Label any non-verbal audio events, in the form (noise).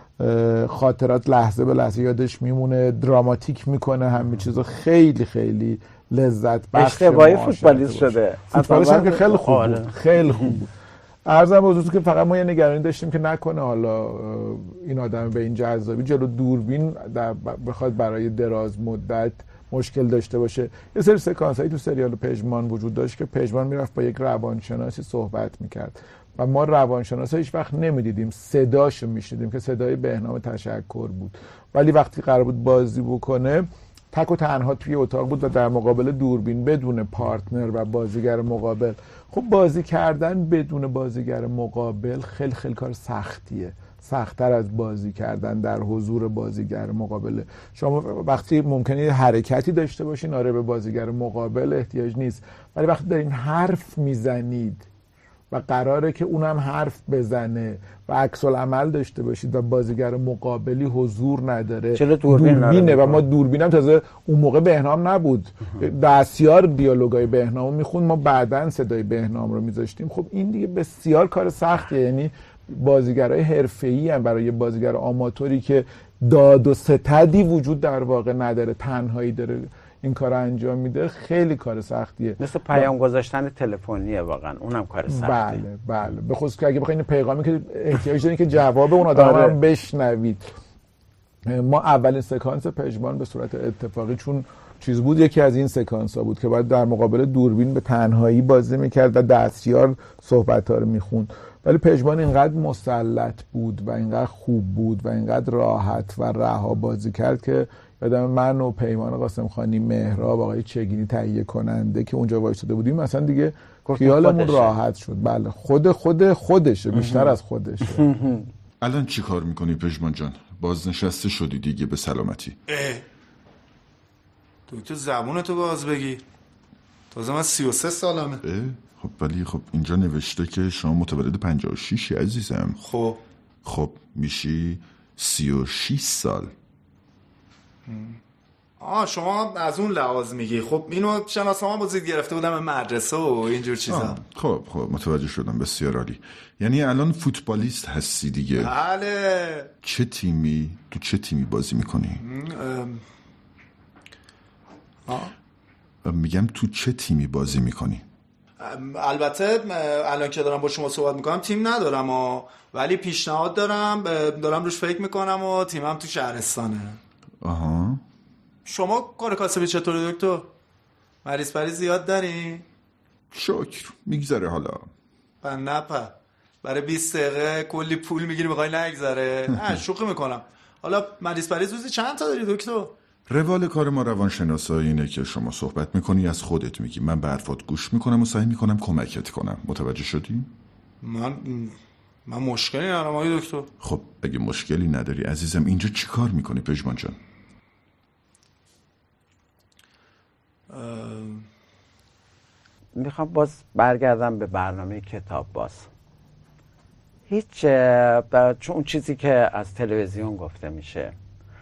اه، خاطرات لحظه به لحظه یادش میمونه دراماتیک می‌کنه همه چیزو خیلی خیلی لذت بخش اشتباهی فوتبالیست. شده. فوتبالیست هم که خیلی خوب آره. بود خیلی خوب بود ارزم که فقط ما یه نگرانی داشتیم که نکنه حالا این آدم به این جذابی جلو دوربین در بخواد برای دراز مدت مشکل داشته باشه. یه سری سکانس هایی تو سریال پژمان وجود داشت که پژمان می‌رفت با یک روانشناسی صحبت می‌کرد. و ما روانشناس هیچ وقت نمی‌دیدیم. صداشو میشنیدیم که صدای بهنام تشکر بود. ولی وقتی قرار بود بازی بکنه تک و تنها توی اتاق بود و در مقابل دوربین بدون پارتنر و بازیگر مقابل. خب بازی کردن بدون بازیگر مقابل خیلی خیلی کار سختیه. سختتر از بازی کردن در حضور بازیگر مقابله شما وقتی ممکنه یه حرکتی داشته باشین آره به بازیگر مقابل احتیاج نیست. ولی وقتی دارین حرف می‌زنید و قراره که اونم حرف بزنه و عکس العمل داشته باشید و بازیگر مقابلی حضور نداره چرا دوربین؟ و ما دوربینم تازه اون موقع بهنام نبود. دستیار دیالوگای بهنام میخون ما بعدا صدای بهنام رو میذاشتیم. خب این دیگه بسیار کار سختیه. یعنی بازیگرای حرفه‌ای هم برای بازیگر آماتوری که داد و ستدی وجود در واقع نداره تنهایی داره این کار انجام میده خیلی کار سختیه. مثل پیام گذاشتن تلفنیه واقعا اونم کار سختیه بله بله. به خصوص که اگه بخواین پیغامی که احتیاج دارین که جواب اون آدم آره. هم بشنوید. ما اولین سکانس پژمان به صورت اتفاقی چون چیز بود یکی از این سکانس ها بود که باید در مقابل دوربین به تنهایی بازی می‌کرد و دستیار صحبت ها رو می‌خوند. ولی پژمان اینقدر مسلط بود و اینقدر خوب بود و اینقدر راحت و رها بازی کرد که یادم من و پیمان قاسم خانی مهراب آقای چگینی تهیه کننده که اونجا وایستاده بودیم مثلا دیگه خیالمون. راحت شد. بله. خود خود خودشه. بیشتر از خودشه. (laughs) الان چی کار می‌کنی پژمان جان؟ بازنشسته شدی دیگه به سلامتی. دکتر زبونتو باز بگیر تازه من 33 سالمه. اه؟ خب ولی خب اینجا نوشته که شما متولد 56 عزیزم. خب. خب میشی 36 سال. آه شما از اون لحاظ میگی. خب اینو شناسنامه بازید گرفته بودم به مدرسه و اینجور چیزا. خب خب متوجه شدم. بسیار عالی. یعنی الان فوتبالیست هستی دیگه. بله. چه تیمی؟ تو چه تیمی بازی می‌کنی؟ ام، آه. میگم تو چه تیمی بازی می‌کنی؟ البته الان که دارم با شما صحبت می‌کنم تیم ندارم و ولی پیشنهاد دارم دارم روش فکر می‌کنم و تیمم تو شهرستانه. آها. شما کار کاسبی چطوره دکتر؟ مریض پریز زیاد داری؟ شکر. میگذره حالا. من نپا برای 20 دقیقه کلی پول می‌گیری می‌خوای نگذره. (laughs) نه شوخی می‌کنم. حالا مریض پریز روزی چند تا داری دکتر؟ روال کار ما روانشناسایی اینه که شما صحبت می‌کنی از خودت میگی. من به حرفات گوش می‌کنم و سعی می‌کنم کمکت کنم. متوجه شدی؟ من من مشکلی ندارم آقای دکتر. خب اگه مشکلی نداری عزیزم اینجا چی کار می‌کنی؟ پژمان جان. اه، می‌خوام باز برگردم به برنامه کتاب باز. هیچ چون اون چیزی که از تلویزیون گفته میشه.